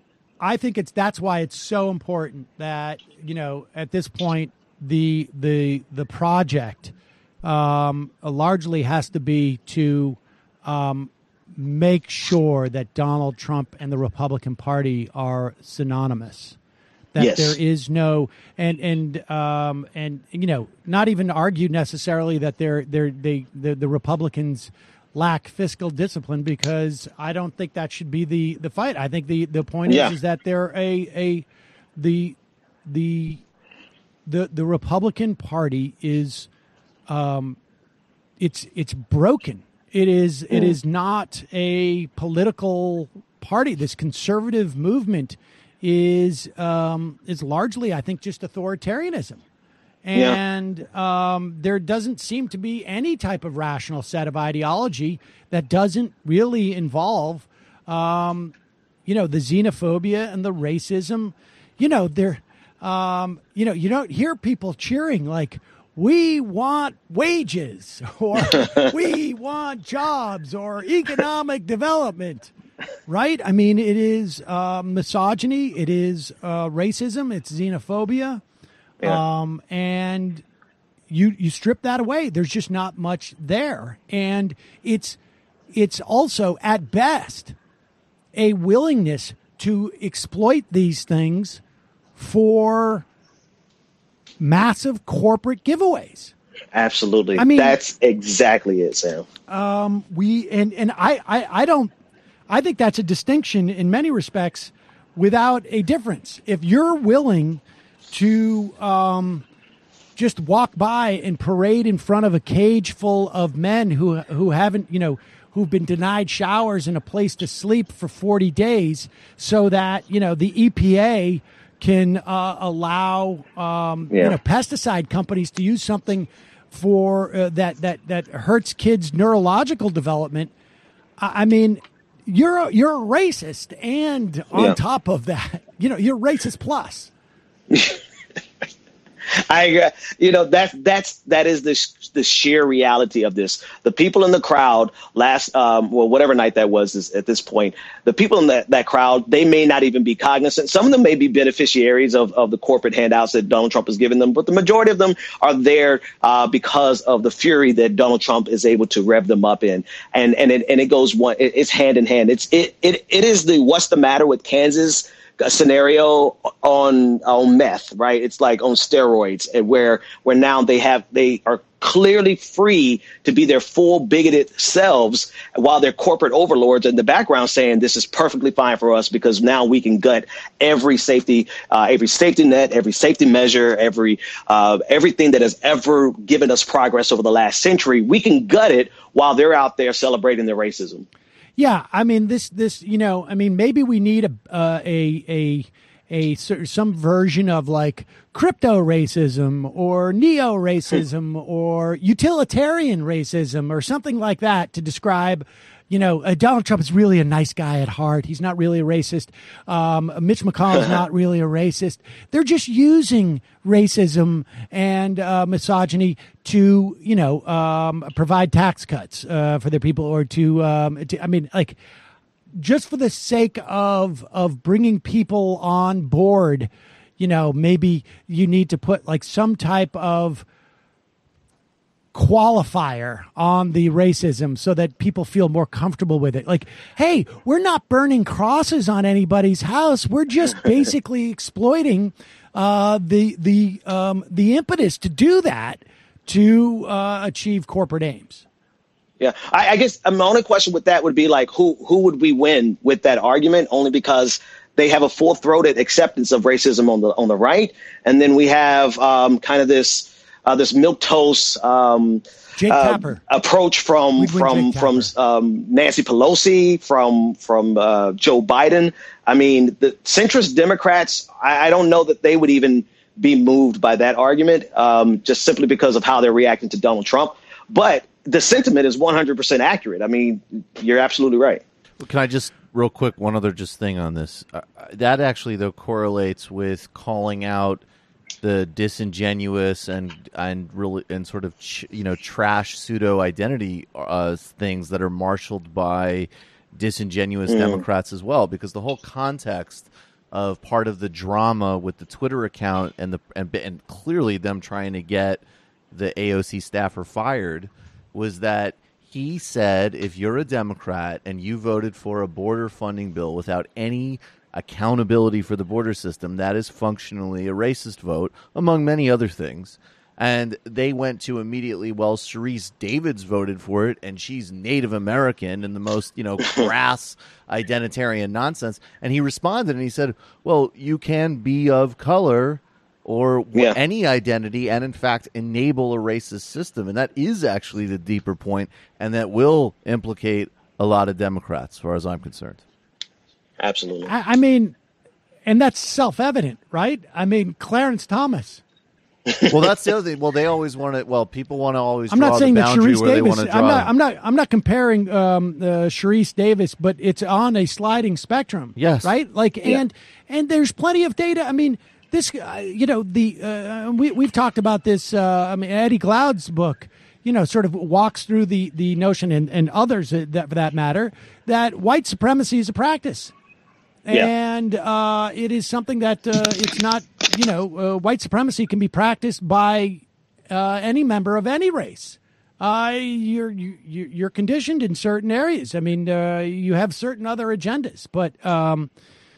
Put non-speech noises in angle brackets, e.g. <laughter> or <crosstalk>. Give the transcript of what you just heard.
I I think it's that's why it's so important that you know at this point the the the project um, largely has to be to um, make sure that Donald Trump and the Republican Party are synonymous. That yes. there is no and and um, and you know not even argue necessarily that they're they're they the, the Republicans lack fiscal discipline because I don't think that should be the the fight. I think the the point yeah. is is that they're a a the the the the Republican Party is um it's it's broken it is it is not a political party. This conservative movement is um, is largely, I think, just authoritarianism. And yeah. um, there doesn't seem to be any type of rational set of ideology that doesn't really involve, um, you know, the xenophobia and the racism. You know, there, um, you know, you don't hear people cheering like, we want wages <laughs> or we want jobs or economic development right? I mean it is uh, misogyny it is uh, racism it's xenophobia. Yeah. um, and you you strip that away there's just not much there. And it's it's also at best a willingness to exploit these things for massive corporate giveaways. Absolutely. I mean, that's exactly it, Sam. Um, we and and I, I I don't. I think that's a distinction in many respects, without a difference. If you're willing to um, just walk by and parade in front of a cage full of men who who haven't, you know, who've been denied showers and a place to sleep for 40 days, so that you know the EPA can uh, allow um, yeah. you know pesticide companies to use something for uh, that that that hurts kids' neurological development. I mean, you're a, you're a racist, and on yeah. top of that, <laughs> you know, you're racist plus. <laughs> <laughs> I, you know, that that's that is the the sheer reality of this. The people in the crowd last, um, well, whatever night that was is, at this point, the people in that, that crowd, they may not even be cognizant. Some of them may be beneficiaries of, of the corporate handouts that Donald Trump has given them, but the majority of them are there uh, because of the fury that Donald Trump is able to rev them up in, and and it, and it goes one, it, it's hand in hand. It's it it it is the what's the matter with Kansas scenario on on meth, right? It's like on steroids, and where where now they have they are clearly free to be their full bigoted selves while their corporate overlords in the background saying this is perfectly fine for us because now we can gut every safety uh, every safety net every safety measure every uh, everything that has ever given us progress over the last century we can gut it while they're out there celebrating their racism yeah, I mean this this you know I mean maybe we need a uh, a a a some version of like crypto racism or neo racism or utilitarian racism or something like that to describe you know, uh, Donald Trump is really a nice guy at heart. He's not really a racist. Um, Mitch McConnell is <laughs> not really a racist. They're just using racism and uh, misogyny to, you know, um, provide tax cuts uh, for their people or to, um, to, I mean, like, just for the sake of of bringing people on board you know, maybe you need to put like some type of qualifier on the racism so that people feel more comfortable with it. Like, hey, we're not burning crosses on anybody's house. We're just <laughs> basically exploiting uh, the the um, the impetus to do that to uh, achieve corporate aims. Yeah, I, I guess my only question with that would be like, who who would we win with that argument? Only because they have a full throated acceptance of racism on the on the right, and then we have um, kind of this uh, this milk toast um, uh, approach from from from um, Nancy Pelosi, from from uh, Joe Biden. I mean, the centrist Democrats. I, I, don't know that they would even be moved by that argument, um, just simply because of how they're reacting to Donald Trump. But the sentiment is 100% accurate. I mean, you're absolutely right. Can I just real quick one other just thing on this? Uh, that actually though correlates with calling out the disingenuous and and really and sort of ch- you know trash pseudo identity uh, things that are marshaled by disingenuous mm. Democrats as well, because the whole context of part of the drama with the Twitter account and the and, and clearly them trying to get the AOC staffer fired was that he said if you're a Democrat and you voted for a border funding bill without any accountability for the border system, that is functionally a racist vote, among many other things. And they went to immediately, well, Sharice Davids voted for it, and she's Native American and the most, you know, <laughs> crass identitarian nonsense. And he responded and he said, well, you can be of color or yeah. any identity and in fact enable a racist system and that is actually the deeper point and that will implicate a lot of democrats as far as i'm concerned Absolutely. I, I mean, and that's self evident, right? I mean, Clarence Thomas. well, that's the other thing. Well, they always want to. Well, people want to always. I'm not saying that Sharice Davids. I'm not. I'm not. I'm not comparing um, uh, Sharice Davids, but it's on a sliding spectrum. Yes. Right. Like, yeah. and and there's plenty of data. I mean, this. Uh, you know, the uh, we we've talked about this. Uh, I mean, Eddie Glaude's book. You know, sort of walks through the the notion, and and others that for that matter, that white supremacy is a practice and uh, it is something that uh, it's not you know uh, white supremacy can be practiced by uh, any member of any race. Uh, you're you, you're conditioned in certain areas. I mean, uh, you have certain other agendas, but um,